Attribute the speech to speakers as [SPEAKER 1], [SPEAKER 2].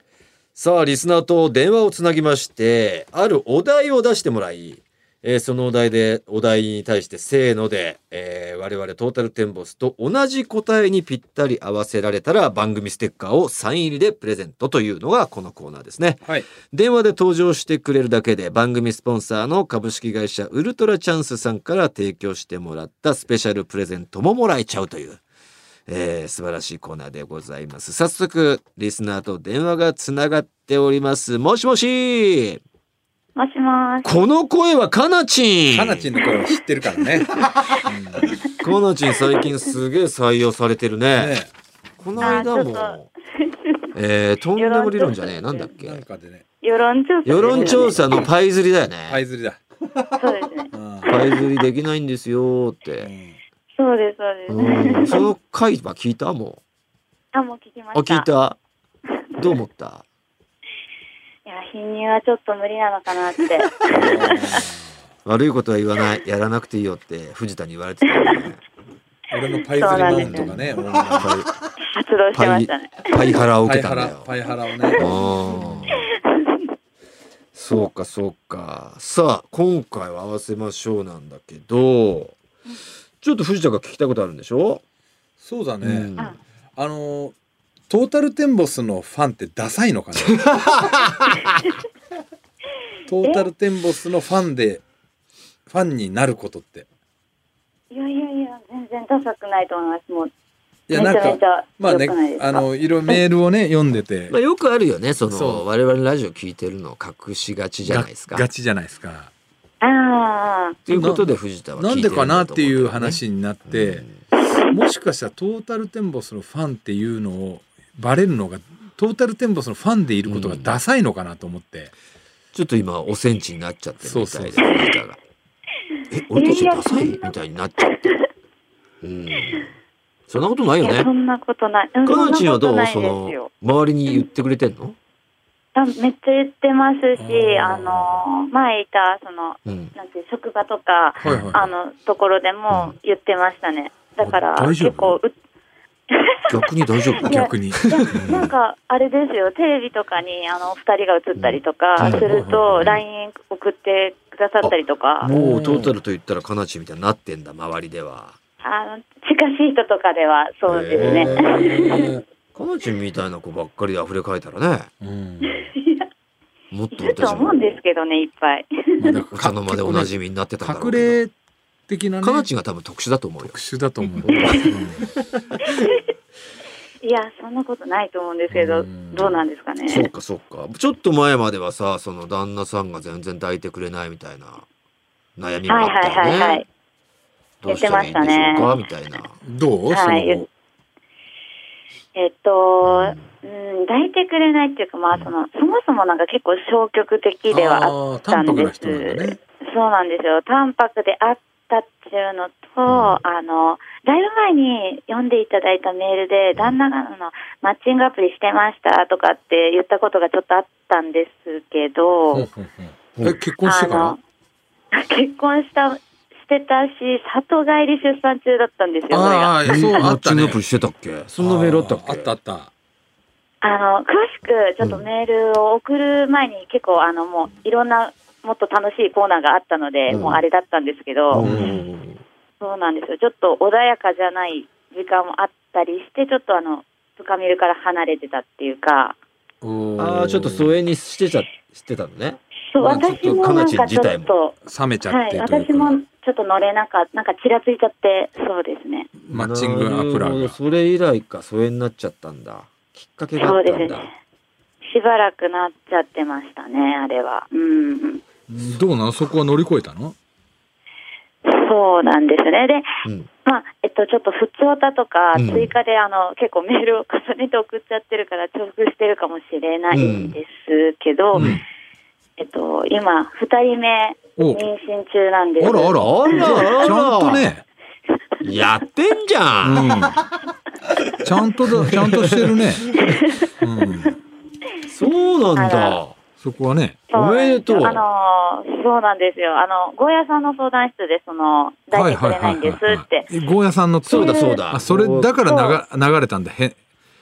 [SPEAKER 1] さあリスナーと電話をつなぎましてあるお題を出してもらい、えーそのお題でお題に対してせーので、えー我々トータルテンボスと同じ答えにぴったり合わせられたら番組ステッカーをサイン入りでプレゼントというのがこのコーナーですね
[SPEAKER 2] うはい
[SPEAKER 1] 電話で登場してくれるだけで番組スポンサーの株式会社ウルトラチャンスさんから提供してもらったスペシャルプレゼントももらえちゃうという、えー素晴らしいコーナーでございます早速リスナーと電話がつながっておりますもしもし
[SPEAKER 3] もしもし。
[SPEAKER 1] この声はかなちん
[SPEAKER 2] かなちんの声を知ってるからね、うんね
[SPEAKER 1] かなちん最近すげえ採用されてるねこの間
[SPEAKER 3] あ
[SPEAKER 1] もえー、とんでも理論じゃねえなんだっ
[SPEAKER 2] えなん
[SPEAKER 1] け
[SPEAKER 2] かでね
[SPEAKER 3] 世論調査、
[SPEAKER 1] 世論調。査のパイ釣りだよね、
[SPEAKER 2] パイズリだ、
[SPEAKER 3] そうですね。
[SPEAKER 2] うん
[SPEAKER 1] パイ釣りできないんですよーって、
[SPEAKER 3] そうです、そうです。
[SPEAKER 1] うんその回は聞いたも
[SPEAKER 3] あ、もう聞きま
[SPEAKER 1] ん。あ、
[SPEAKER 3] した。
[SPEAKER 1] 聞いた。どう思った
[SPEAKER 3] いや、貧乳はちょっと無理なのかなって。
[SPEAKER 1] 悪いことは言わない。やらなくていいよって藤田に言われてたよね。
[SPEAKER 2] 俺のパイズリマウントがねうんパ
[SPEAKER 1] パ
[SPEAKER 3] 発動してましたね。
[SPEAKER 1] イパイハラを受け
[SPEAKER 2] イ
[SPEAKER 1] た
[SPEAKER 2] ハ
[SPEAKER 1] んだ
[SPEAKER 2] ラ
[SPEAKER 1] よ。
[SPEAKER 2] パイハラをね
[SPEAKER 1] あーそうかそうか。さあ、今回は合わせましょうなんだけど、ちょっと藤田が聞きたいことあるんでしょ、
[SPEAKER 2] そうだね、
[SPEAKER 1] うん
[SPEAKER 3] あ
[SPEAKER 2] あのトータルテンボスのファンってダサいのかねトータルテンボスのファンでファンになることって
[SPEAKER 3] いやいやいや、全然ダサくないと思います。もう、
[SPEAKER 2] い
[SPEAKER 3] め
[SPEAKER 2] や
[SPEAKER 3] ちゃ
[SPEAKER 2] なん
[SPEAKER 3] めち
[SPEAKER 2] か
[SPEAKER 3] ゃ
[SPEAKER 2] まあ
[SPEAKER 3] 良
[SPEAKER 2] ね
[SPEAKER 3] くないですか。
[SPEAKER 2] あのいろいろメールをね読んでて
[SPEAKER 1] まあ、よくあるよね。その、
[SPEAKER 2] そう
[SPEAKER 1] 我々ラジオ聞いてるのを隠しがちじゃないですか。
[SPEAKER 2] ガ
[SPEAKER 1] と
[SPEAKER 2] チじゃないですか
[SPEAKER 3] ああ、
[SPEAKER 1] いうことで藤田は聞い
[SPEAKER 2] な
[SPEAKER 1] てる
[SPEAKER 2] んで
[SPEAKER 1] だと思
[SPEAKER 2] か
[SPEAKER 1] うんだよね
[SPEAKER 2] なっていう話になって、もしかしたらトータルテンボスのファンっていうのをバレるのがトータルテンボスのファンでいることがダサいのかなと思って、
[SPEAKER 1] ちょっと今おセンチになっちゃってるみたいで
[SPEAKER 2] そうそう
[SPEAKER 1] 藤田がえ俺たちダサいみたいになっちゃってうんそんなことない
[SPEAKER 3] い
[SPEAKER 1] よ
[SPEAKER 3] や、
[SPEAKER 1] ね
[SPEAKER 3] そんなことない。うん
[SPEAKER 1] か
[SPEAKER 3] そん
[SPEAKER 1] な
[SPEAKER 3] な
[SPEAKER 1] ちんは
[SPEAKER 3] こ
[SPEAKER 1] ど
[SPEAKER 3] と
[SPEAKER 1] う
[SPEAKER 3] ない
[SPEAKER 1] そ
[SPEAKER 3] です
[SPEAKER 1] の
[SPEAKER 3] よ。
[SPEAKER 1] 周りに言ってくれてんの
[SPEAKER 3] 多分めっちゃ言ってますし、
[SPEAKER 2] あー
[SPEAKER 3] あの、前いた、その、
[SPEAKER 1] うん
[SPEAKER 3] なんていう、職場とか、
[SPEAKER 2] はいはい
[SPEAKER 3] あの、ところでも言ってましたね。だから、
[SPEAKER 2] 大丈夫
[SPEAKER 3] 結構、う
[SPEAKER 1] 逆に大丈夫
[SPEAKER 3] いや
[SPEAKER 2] 逆に。
[SPEAKER 3] なんかあれですよ、テレビとかにあのお二人が映ったりと
[SPEAKER 1] う
[SPEAKER 3] か
[SPEAKER 1] ん
[SPEAKER 3] すると、LINE 送ってくださったりとか、
[SPEAKER 1] もうトータルと言ったらかなちんみたいになってんだ周りでは
[SPEAKER 3] あの近しい人とかではそうです
[SPEAKER 1] へ
[SPEAKER 3] ね。
[SPEAKER 2] えー
[SPEAKER 1] かなちんみたいな子ばっかりで溢れかえたらね
[SPEAKER 2] うん
[SPEAKER 1] もっと
[SPEAKER 3] いると思うんですけどね、いっぱい。
[SPEAKER 2] まあだ
[SPEAKER 1] お
[SPEAKER 2] から
[SPEAKER 1] 茶の間でおなじみになってたんだろう
[SPEAKER 2] 隠
[SPEAKER 1] け
[SPEAKER 2] れ的な
[SPEAKER 1] ど
[SPEAKER 2] ね
[SPEAKER 1] かなちんが多分特殊だと思うよ
[SPEAKER 2] 特殊だと思う。
[SPEAKER 3] いや、そんなことないと思うんですけど、
[SPEAKER 2] うん
[SPEAKER 3] どうなんですかね。
[SPEAKER 1] そうかそうかちょっと前まではさその旦那さんが全然抱いてくれないみたいな悩みも
[SPEAKER 3] は
[SPEAKER 1] あ
[SPEAKER 3] い
[SPEAKER 1] っ
[SPEAKER 3] はい
[SPEAKER 1] た
[SPEAKER 3] はいは
[SPEAKER 1] よね
[SPEAKER 3] い。
[SPEAKER 1] どうしたらいいんでしょうかみたいな
[SPEAKER 2] どう？
[SPEAKER 3] はい
[SPEAKER 2] その
[SPEAKER 3] えっと、うん、抱いてくれないっていうか、まあその、そもそもなんか結構消極的ではあっ
[SPEAKER 2] あー淡白な人なんだね。
[SPEAKER 3] そうなんですよ。淡白であったっていうのと、あの、だいぶ前に読んでいただいたメールで、旦那があのマッチングアプリしてましたとかって言ったことがちょっとあったんですけど、
[SPEAKER 2] ほうほうほうえ結婚してから
[SPEAKER 3] あ？の、結婚した、してたし、里帰り出産中だったんですよ、それが。
[SPEAKER 2] あーあーそうあ
[SPEAKER 1] マッ
[SPEAKER 2] っ
[SPEAKER 1] チ
[SPEAKER 2] た
[SPEAKER 1] ング
[SPEAKER 2] ね
[SPEAKER 1] アプ。リしてたっけそんなメールあったっけ
[SPEAKER 2] あったあった。
[SPEAKER 3] あの、詳しくちょっとメールを送る前に結構、あの、もういろんな、もっと楽しいコーナーがあったので、
[SPEAKER 1] うん
[SPEAKER 3] もうあれだったんですけど、
[SPEAKER 1] うんうん
[SPEAKER 3] そうなんですよ。ちょっと穏やかじゃない時間もあったりして、ちょっとあの、深見るから離れてたっていうか、
[SPEAKER 1] う
[SPEAKER 2] お
[SPEAKER 1] ん
[SPEAKER 2] ー
[SPEAKER 1] ああちょっと疎遠にしてたしてたのね
[SPEAKER 3] そう、
[SPEAKER 1] まあちょっと
[SPEAKER 3] 私もなんかちょ
[SPEAKER 1] かなちん自体
[SPEAKER 3] っと、
[SPEAKER 2] 冷めちゃっ
[SPEAKER 3] は
[SPEAKER 2] て
[SPEAKER 3] い、
[SPEAKER 2] という
[SPEAKER 3] 私
[SPEAKER 2] か、
[SPEAKER 3] もちょっと乗れなかった、なんかちらついちゃって、そうですね。
[SPEAKER 2] マッチングアプ
[SPEAKER 1] なるほ
[SPEAKER 2] ラ
[SPEAKER 1] ど
[SPEAKER 2] が。
[SPEAKER 1] それ以来か疎遠になっちゃったんだきっかけがあった
[SPEAKER 3] そうんです
[SPEAKER 1] だ
[SPEAKER 3] ねしばらくなっちゃってましたね、あれは。うん。
[SPEAKER 2] どうなの？そこは乗り越えたの？
[SPEAKER 3] そうなんですね。で、
[SPEAKER 1] うん
[SPEAKER 3] まあ、えっと、ちょっと普通歌とか
[SPEAKER 1] うん
[SPEAKER 3] 追加で、あの、結構メールを重ねて送っちゃってるから重複してるかもしれないんですけど、
[SPEAKER 2] うん
[SPEAKER 3] えっと、今、二人目、
[SPEAKER 2] おう
[SPEAKER 3] 妊娠中なんです。
[SPEAKER 2] あらあら
[SPEAKER 1] あらあら
[SPEAKER 2] ちゃんとね。
[SPEAKER 1] やってんじゃん、
[SPEAKER 2] うんちゃんとだちゃんとしてるね。うん
[SPEAKER 1] そうなん
[SPEAKER 3] あ
[SPEAKER 1] だ
[SPEAKER 3] ら
[SPEAKER 2] そこはね。
[SPEAKER 3] そうなんすよ
[SPEAKER 1] おめでとう
[SPEAKER 3] あの、そうなんですよ。あの、ゴーヤさんの相談室で、その、抱いてくれないんですって。
[SPEAKER 2] えゴーヤさんの
[SPEAKER 1] そうだ
[SPEAKER 3] えー
[SPEAKER 1] そうだ。
[SPEAKER 2] あ、それだから流流れたんだ。へ